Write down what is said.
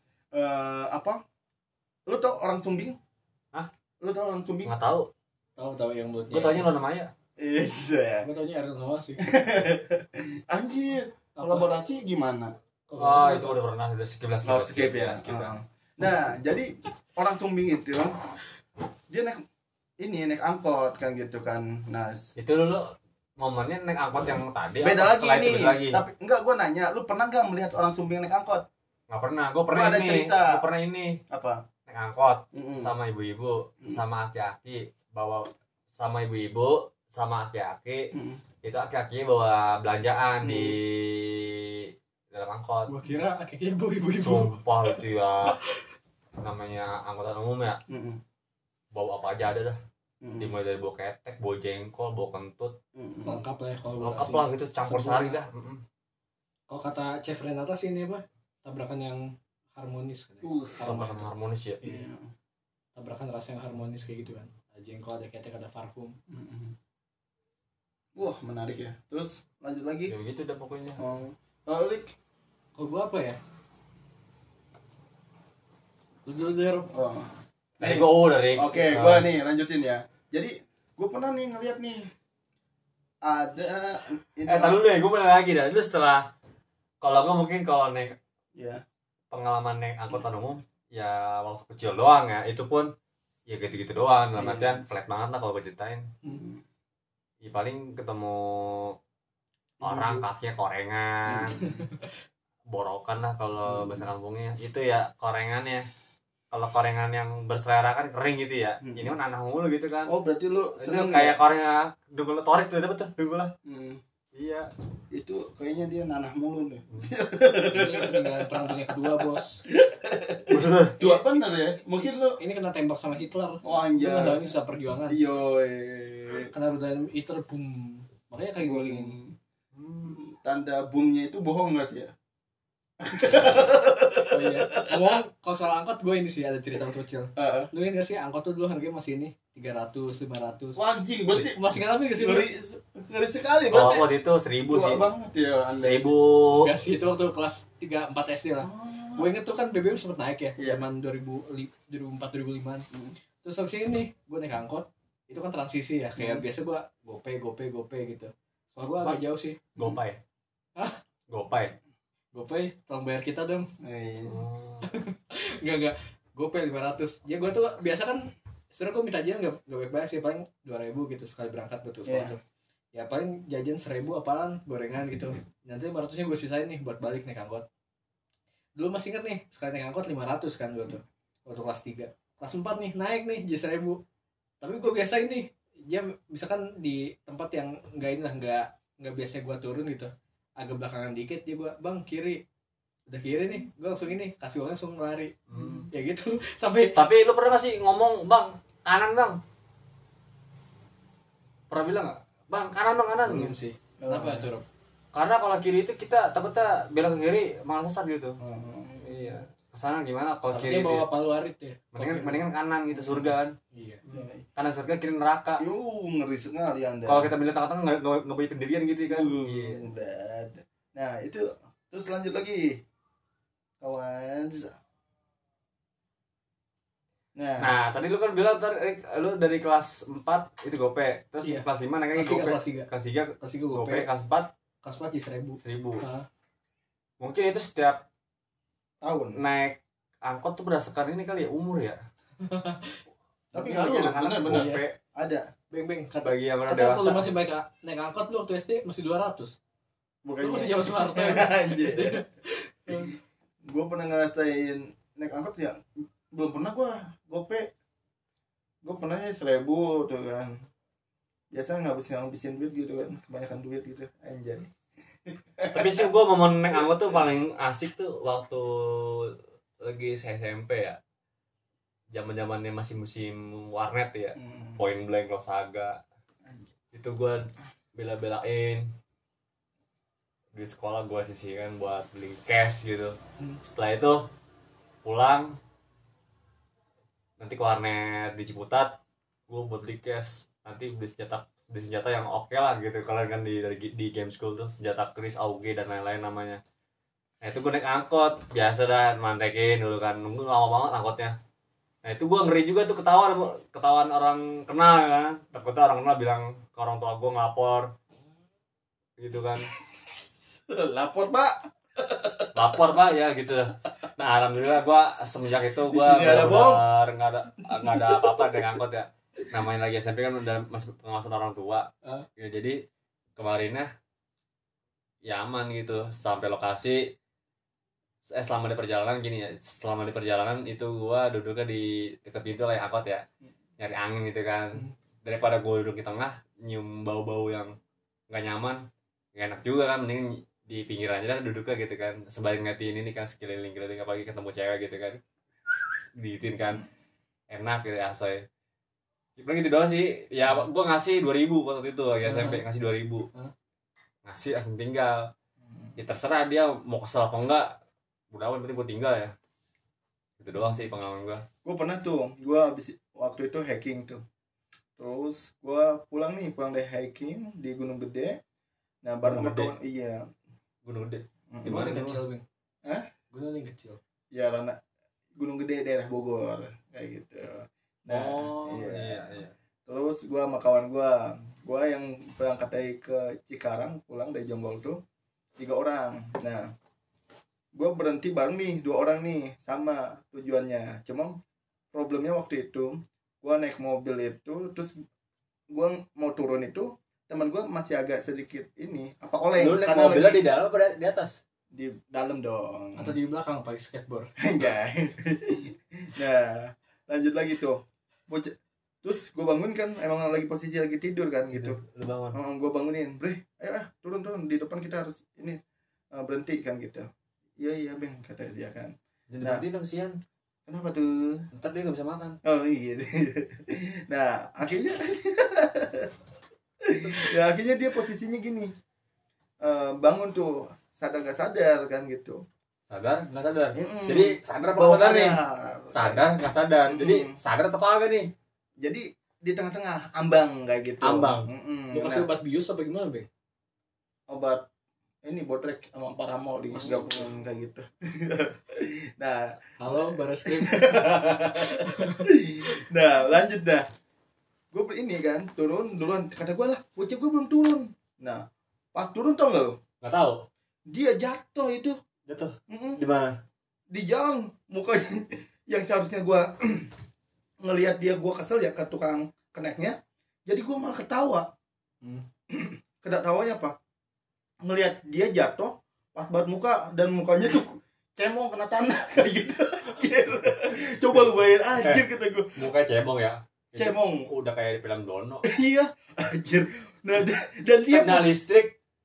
eh, apa? Lu tau orang sumbing? Hah? Lu tau orang sumbing? Nggak tahu. tahu tahu yang buat Gue taunya lo namanya. Yes. Gue taunya Ariel Noah sih. Iya. Anjir. Apa? Kolaborasi gimana? Oh, itu udah pernah udah skip lah. Oh, skip ya. Skip lah. Nah, jadi orang sumbing itu dia naik ini naik angkot kan gitu kan. Nah, s- Itu dulu momennya naik angkot yang tadi beda lagi apa setelah itu nih beda lagi tapi enggak gue nanya lu pernah nggak melihat orang sumbing naik angkot nggak pernah gue pernah Gua ada ini cerita. Hmm. gue pernah ini apa naik angkot Mm-mm. sama ibu-ibu Hmm. sama aki-aki bawa sama ibu-ibu sama aki-aki Mm-mm. itu aki-aki bawa belanjaan Hmm. di dalam angkot Gua kira akhirnya ibu ibu Hmm. ibu. sumpah itu ya namanya angkutan umum ya Mm-mm. bawa apa aja ada dah Mm-mm. dimulai dari bawa ketek bawa jengkol bawa kentut Mm-mm. Lengkap lah ya kalau lengkap lah gitu campur Sempurna. sari dah Mm-mm. Kalau kata Chef Renata sih ini apa? Tabrakan yang harmonis. katanya. Uh, tambahkan harmonis ya Iya. Tabrakan rasa yang harmonis kayak gitu kan. Ada jengkol, ada ketek, ada parfum. Mm-mm. wah menarik ya terus lanjut lagi ya begitu dah pokoknya oh oh, Lik. Kalau gua apa ya? Lu dulu deh, Rob. Oh. dari gue dari Oke, Nah, gua nih lanjutin ya. Jadi, gua pernah nih ngeliat nih ada ini eh tadi dulu ya gue mulai lagi dah itu setelah kalau gue mungkin kalau naik ya. pengalaman naik angkutan umum ya waktu kecil doang ya itu pun ya gitu-gitu doang dalam Iya. artian flat banget lah kalau gue ceritain Hmm. ya paling ketemu orang kakinya korengan borokan lah Hmm. kalau bahasa kampungnya itu ya korengannya kalau korengan yang berselera kan kering gitu ya Hmm. ini kan anak mulu gitu kan Oh, berarti lu itu seneng ya? kayak korengan dungkul torik tuh dapet tuh dungkul lah Hmm, iya itu kayaknya dia nanah mulu nih. Ini peninggalan perang dunia kedua, Bos. Dua bener ya? Mungkin lu Ini kena tembak sama Hitler. oh Itu Iya. anjay. ngedalamin sisa perjuangan. Yoi. Kena rudal Hitler, boom. Makanya kayak gua gini. Hmm. Tanda boomnya itu bohong berarti ya? Oh iya. Ngomong kalau soal angkot gue ini sih ada cerita waktu kecil. Eh, Heeh. Lu ingat gak sih angkot tuh dulu harganya masih ini 300, 500. Anjing, berarti Masih ngalamin gak sih? ngeri, ngeri sekali kalau berarti. Eh, waktu itu seribu Tua Oh, iya sih banget ya Anda. seribu Gak sih itu waktu kelas 3 4 SD lah. Gue inget tuh kan BBM sempet naik ya, Oh. Iya. zaman 2000 li- 2004 2005. Hmm. Terus habis ini gue naik angkot, itu kan transisi ya, kayak Hmm. biasa gue gope gope gope gitu. Kalau gue agak jauh sih, gopay Hah? gopay gope tolong bayar kita dong. Eh, Enggak enggak. Gope 500. Ya gue tuh biasa kan sebenarnya gue minta jajan enggak enggak baik banget sih paling 2000 gitu sekali berangkat betul sekolah Iya. tuh. Ya paling jajan 1000 apalan gorengan gitu. Nanti 500-nya gue sisain nih buat balik naik angkot. Dulu masih inget nih, sekali naik angkot 500 kan gue tuh. Waktu kelas 3. Kelas 4 nih naik nih jadi 1000. Tapi gue biasain nih, dia misalkan di tempat yang enggak ini lah enggak enggak biasa gue turun gitu. Agak belakangan dikit dia gue, "Bang, kiri." Udah kiri nih, gue langsung ini kasih uangnya langsung lari Hmm. ya gitu sampai Tapi lu pernah gak sih ngomong, bang, kanan bang? Pernah bilang gak? Bang, kanan bang, kanan. belum sih kenapa tuh Rob? Karena kalau kiri itu kita takutnya belok ke kiri malah sesat gitu. Iya. Kesana gimana kalau Takutnya kiri? bawa dia- paluarit ya Mendingan, Oke. mendingan kanan gitu surga kan. iya eh. Kanan surga kiri neraka. Yuh, ngeri sekali Anda. Kalau kita bilang tengah-tengah nggak nggak- nggak boleh pendirian gitu kan. Uh, Iya. udah ada. Nah, itu terus lanjut lagi. Kawan. Nah, Nah, tadi lu kan bilang tadi lu dari kelas 4 itu gope. Terus Iya. kelas 5 naiknya kelas tiga gope. kelas tiga Kelas 3 kelas tiga gue gope, kelas 4 kelas empat di seribu 1000. Ah, Mungkin itu setiap tahun. naik angkot tuh berdasarkan ini kali ya umur ya Tapi Mungkin ngaruh bagi loh, anak-anak bener-bener. gope, Ada. beng beng kata bagi yang udah kata kalau dewasa lu masih naik naik angkot lu waktu SD masih 200 Bukan lu masih jauh Soeharto ya. gitu. Anjir. Gue pernah ngerasain naik angkot ya. Belum pernah gua gope. Gue pernahnya seribu tuh kan. Biasanya ngabisin ngabisin duit gitu kan, kebanyakan duit gitu. Anjay. tapi sih gue momen naik angkot tuh paling asik tuh waktu lagi SMP ya zaman zamannya masih musim warnet ya Hmm. point blank losaga itu gue bela belain duit sekolah gue sisihkan buat beli cash gitu setelah itu pulang nanti ke warnet di Ciputat gue buat beli cash nanti beli senjata beli senjata yang oke lah gitu kalian kan di dari, di game school tuh senjata Chris Auge dan lain-lain namanya nah itu gue naik angkot biasa dan mantekin dulu kan nunggu lama banget angkotnya nah itu gue ngeri juga tuh ketahuan ketahuan orang kenal kan takutnya orang kenal bilang ke orang tua gue ngelapor gitu kan Lapor, Pak. lapor pak ya gitu nah alhamdulillah gua semenjak itu gua sini ada bom. benar-benar nggak ada nggak ada apa-apa dengan angkot ya namanya lagi SMP kan udah masih pengawasan orang tua Ah. ya, jadi kemarinnya ya aman gitu sampai lokasi eh selama di perjalanan gini ya selama di perjalanan itu gua duduknya di dekat pintu lah yang angkot ya Hmm. nyari angin gitu kan Hmm. daripada gua duduk di tengah nyium bau-bau yang nggak nyaman nggak enak juga kan mending di pinggir aja lah duduknya gitu kan sembari ngatiin ini kan sekeliling keliling apalagi ketemu cewek gitu kan diitin kan enak gitu asoy Cuman gitu doang sih ya gua ngasih 2000 waktu itu ya SMP ngasih 2000 Hmm. ngasih langsung tinggal ya terserah dia mau kesel apa enggak budawan penting gue tinggal ya itu doang sih pengalaman gue gue pernah tuh gue habis waktu itu hiking tuh terus gue pulang nih pulang dari hiking di Gunung Gede nah bareng Gunung sama Gede. kawan iya gunung gede Mm-mm. Gimana Gunung tuh? kecil, Bing. Hah? Gunung yang kecil. ya karena Gunung Gede daerah Bogor kayak gitu nah iya. iya terus gue sama kawan gue gue yang berangkat dari ke Cikarang pulang dari Jonggol tuh tiga orang nah gue berhenti bareng nih dua orang nih sama tujuannya cuma problemnya waktu itu gue naik mobil itu terus gue mau turun itu teman gue masih agak sedikit ini apa oleng lu naik karena mobilnya lagi di dalam apa di atas di dalam dong Atau di belakang pakai skateboard. Anjay. nah, lanjut lagi tuh. Bocah- Terus gue bangun kan, emang lagi posisi lagi tidur kan gitu. lu bangun gue bangunin, bre, ayo ah, turun turun di depan kita harus ini eh, berhenti kan gitu. Iya iya bang kata dia kan. jadi Nah. berhenti dong sian Kenapa tuh? ntar dia gak bisa makan Oh iya. nah akhirnya, ya akhirnya dia posisinya gini, Eh, bangun tuh sadar gak sadar kan gitu. sadar nggak sadar Mm-mm. Hmm. jadi sadar apa nggak Bawah sadar nih sadar. sadar nggak sadar jadi Mm. sadar atau kagak nih jadi di tengah-tengah ambang kayak gitu Ambang. Mm-mm. Mau kasih Nah, obat bius apa gimana, Bing? obat ini botrek sama paramol di Maksudnya? gabungan kayak gitu nah Halo, baris krim. nah lanjut dah gue ini kan turun duluan kata gue lah bocah gue belum turun nah pas turun tau gak lo nggak tahu dia jatuh itu jatuh Mm-mm. di mana di jalan mukanya yang seharusnya gue ngelihat dia gue kesel ya ke tukang keneknya jadi gue malah ketawa Hmm. ketawanya apa ngelihat dia jatuh pas banget muka dan mukanya tuh cemong kena tanah kayak gitu Anjir. coba lu bayangin anjir kata gue mukanya cebong ya Itu cemong udah kayak di film Dono iya anjir nah da- dan dia kena listrik